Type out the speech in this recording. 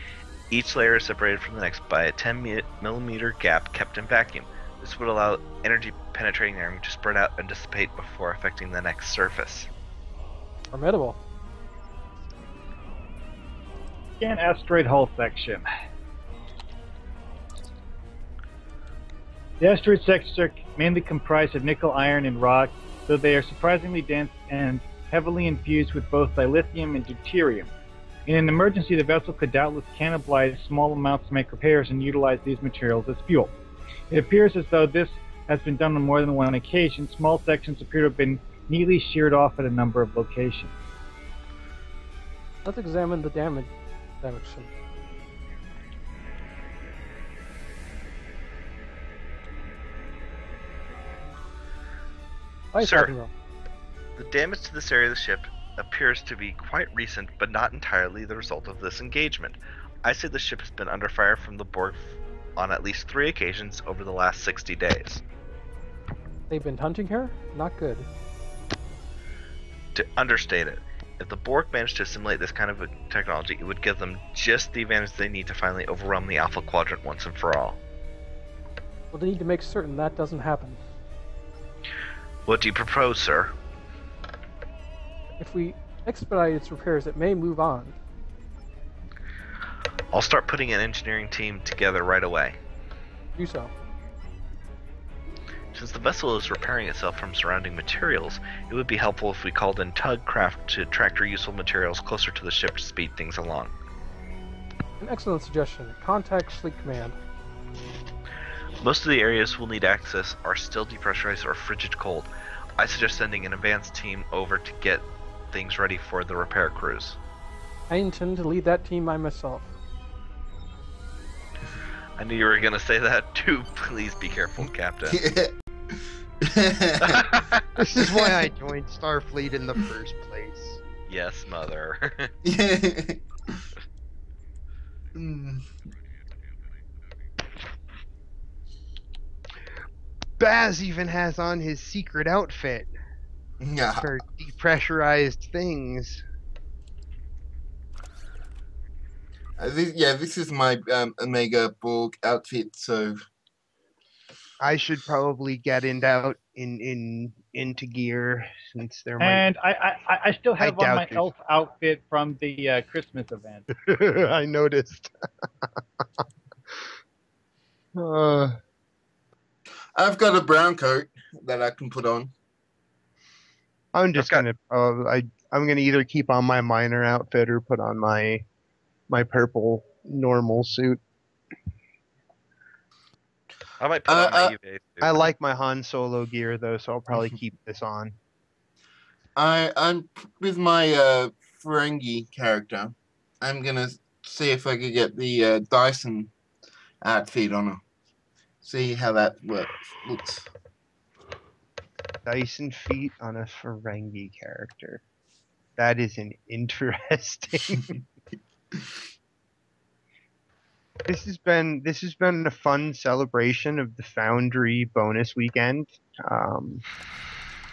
Each layer is separated from the next by a 10 millimeter gap kept in vacuum. This would allow energy penetrating air to spread out and dissipate before affecting the next surface. Formidable. Scan asteroid hull section. The asteroid sections are mainly comprised of nickel, iron, and rock, though they are surprisingly dense and heavily infused with both dilithium and deuterium. In an emergency, the vessel could doubtless cannibalize small amounts to make repairs and utilize these materials as fuel. It appears as though this has been done on more than one occasion. Small sections appear to have been neatly sheared off at a number of locations. Let's examine the damage. Damage. Sir. The damage to this area of the ship appears to be quite recent, but not entirely the result of this engagement. I say the ship has been under fire from the Borg on at least three occasions over the last 60 days. They've been hunting her? Not good. To understate it, if the Borg managed to assimilate this kind of a technology, it would give them just the advantage they need to finally overwhelm the Alpha Quadrant once and for all. Well, they need to make certain that doesn't happen. What do you propose, sir? If we expedite its repairs, it may move on. I'll start putting an engineering team together right away. Do so. Since the vessel is repairing itself from surrounding materials, it would be helpful if we called in tugcraft to tractor useful materials closer to the ship to speed things along. An excellent suggestion. Contact Fleet Command. Most of the areas we'll need access are still depressurized or frigid cold. I suggest sending an advanced team over to get things ready for the repair crews. I intend to lead that team by myself. I knew you were gonna say that too. Please be careful, Captain. This is why I joined Starfleet in the first place. yes, mother. Hmm. Baz even has on his secret outfit Yeah. for depressurized things. Uh, this, yeah, this is my um, Omega Borg outfit, so I should probably get into out in in into gear since there might. And I, I, I- I still have on my it. elf outfit from the uh, Christmas event. I noticed. uh, I've got a brown coat that I can put on. I'm just I've got- gonna. Uh, I I'm gonna either keep on my minor outfit or put on my my purple normal suit. I might put Uh, on my uh, EVA suit. I like my Han Solo gear though, so I'll probably keep this on. I I'm with my uh, Ferengi character. I'm gonna see if I could get the uh, Dyson outfit on her. See how that works. Looks. Dyson feet on a Ferengi character. That is an interesting. this has been this has been a fun celebration of the Foundry bonus weekend. Um,